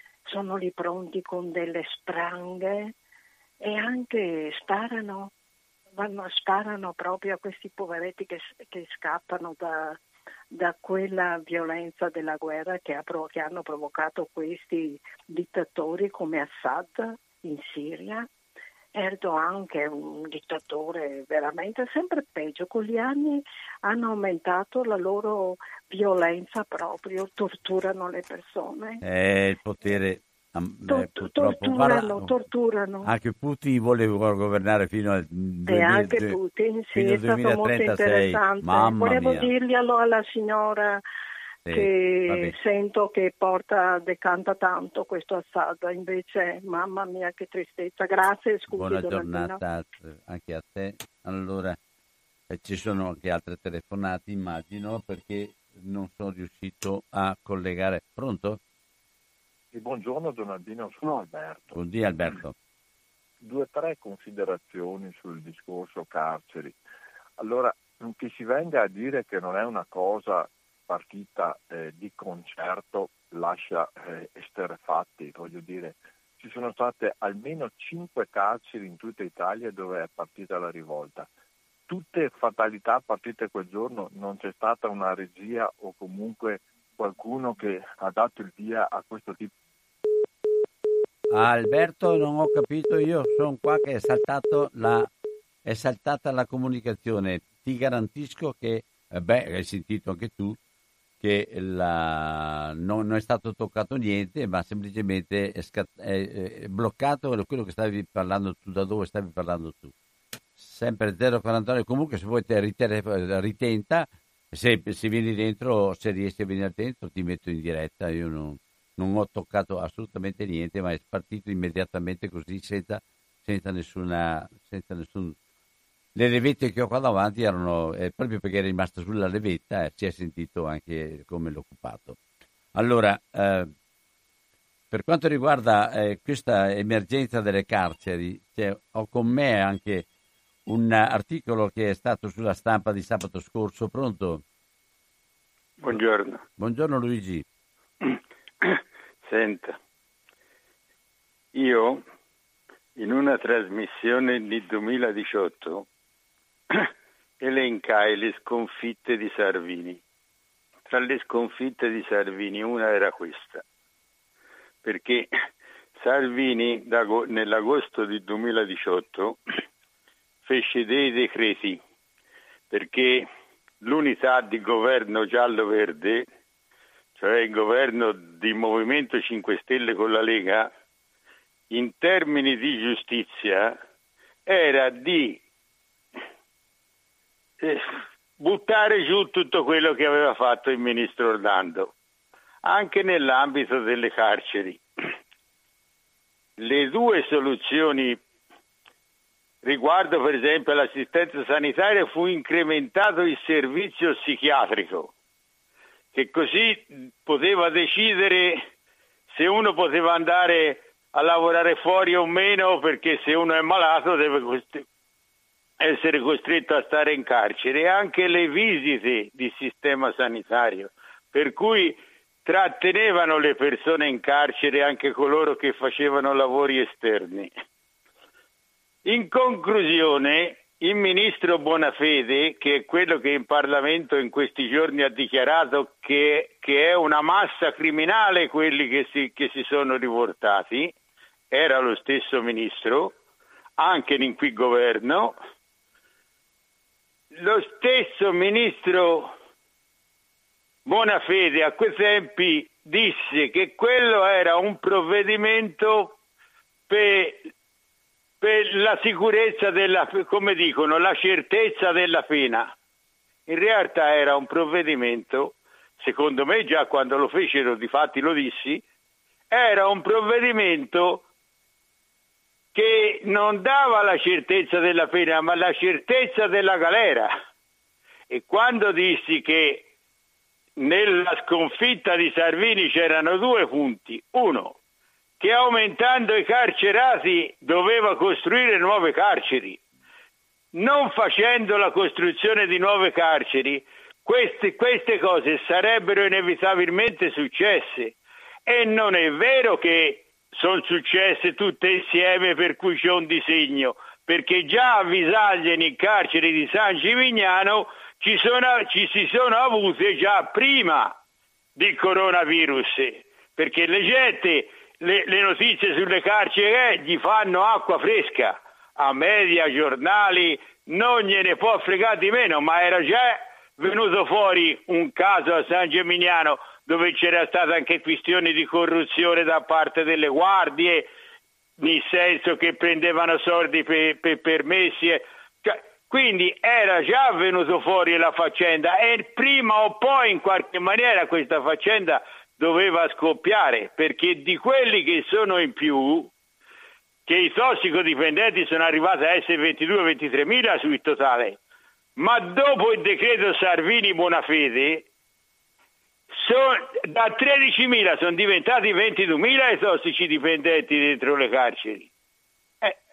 sono lì pronti con delle spranghe e anche sparano, vanno, sparano proprio a questi poveretti che, che scappano da, da quella violenza della guerra che, ha, che hanno provocato questi dittatori come Assad in Siria. Erdogan, che è un dittatore veramente sempre peggio, con gli anni hanno aumentato la loro violenza proprio, torturano le persone. È il potere, Tor- eh, torturano, Guarda, torturano. anche Putin vuole governare fino al E 2000 anche Putin, sì, è stato molto 2036. interessante. Mamma Volevo mia. dirgli allora alla signora che vabbè. sento che porta, decanta tanto questo Assad, invece mamma mia che tristezza. Grazie, scusi. Buona Don Albino. giornata anche a te. Allora, eh, ci sono anche altre telefonate, immagino, perché non sono riuscito a collegare. Pronto? Sì, buongiorno Don Albino, sono Alberto. Buongiorno Alberto. Due o tre considerazioni sul discorso carceri. Allora, che si venga a dire che non è una cosa partita eh, di concerto lascia eh, esterrefatti, voglio dire, ci sono state almeno cinque carceri in tutta Italia dove è partita la rivolta. Tutte fatalità partite quel giorno, non c'è stata una regia o comunque qualcuno che ha dato il via a questo tipo Alberto, non ho capito, io sono qua che è, saltato la, è saltata la comunicazione. Ti garantisco che, eh beh, hai sentito anche tu, che la, non, non, è stato toccato niente, ma semplicemente è, scat- è, è, bloccato quello che stavi parlando tu, da dove stavi parlando tu. Sempre 049, comunque se vuoi ritenta, se, se, vieni dentro, se riesci a venire dentro ti metto in diretta, io non, non ho toccato assolutamente niente, ma è partito immediatamente così senza, senza, nessuna, senza nessun le levette che ho qua davanti erano eh, proprio perché è rimasto sulla levetta e si è sentito anche come l'ho occupato. Allora, eh, per quanto riguarda eh, questa emergenza delle carceri, cioè, ho con me anche un articolo che è stato sulla stampa di sabato scorso. Pronto? Buongiorno. Buongiorno Luigi. Senta, io in una trasmissione di 2018 elencai le sconfitte di Salvini. Tra le sconfitte di Salvini una era questa, perché Salvini nell'agosto di 2018 fece dei decreti perché l'unità di governo giallo-verde, cioè il governo di Movimento 5 Stelle con la Lega, in termini di giustizia era di eh, buttare giù tutto quello che aveva fatto il ministro Orlando, anche nell'ambito delle carceri. Le due soluzioni riguardo per esempio all'assistenza sanitaria fu incrementato il servizio psichiatrico, che così poteva decidere se uno poteva andare a lavorare fuori o meno perché se uno è malato deve essere costretto a stare in carcere e anche le visite di sistema sanitario, per cui trattenevano le persone in carcere anche coloro che facevano lavori esterni. In conclusione, il ministro Bonafede, che è quello che in Parlamento in questi giorni ha dichiarato che, che è una massa criminale quelli che si, che si sono rivoltati, era lo stesso ministro, anche in qui governo, lo stesso ministro Bonafede a quei tempi disse che quello era un provvedimento per, per la sicurezza della, come dicono, la certezza della pena. In realtà era un provvedimento, secondo me già quando lo fecero, di fatti lo dissi, era un provvedimento che non dava la certezza della pena, ma la certezza della galera. E quando dissi che nella sconfitta di Salvini c'erano due punti. Uno, che aumentando i carcerati doveva costruire nuove carceri. Non facendo la costruzione di nuove carceri, queste, queste cose sarebbero inevitabilmente successe. E non è vero che sono successe tutte insieme per cui c'è un disegno, perché già a Visaglia nel carcere di San Gimignano ci, sono, ci si sono avute già prima del coronavirus, perché le gente le, le notizie sulle carceri eh, gli fanno acqua fresca, a media, giornali, non gliene può fregare di meno, ma era già venuto fuori un caso a San Gimignano dove c'era stata anche questione di corruzione da parte delle guardie, nel senso che prendevano soldi per, per permessi. Cioè, quindi era già venuto fuori la faccenda e prima o poi in qualche maniera questa faccenda doveva scoppiare perché di quelli che sono in più, che i tossicodipendenti sono arrivati a essere 22-23 mila sul totale, ma dopo il decreto Sarvini Bonafede sono, da 13.000 sono diventati 22.000 i tossici dipendenti dentro le carceri. Eh,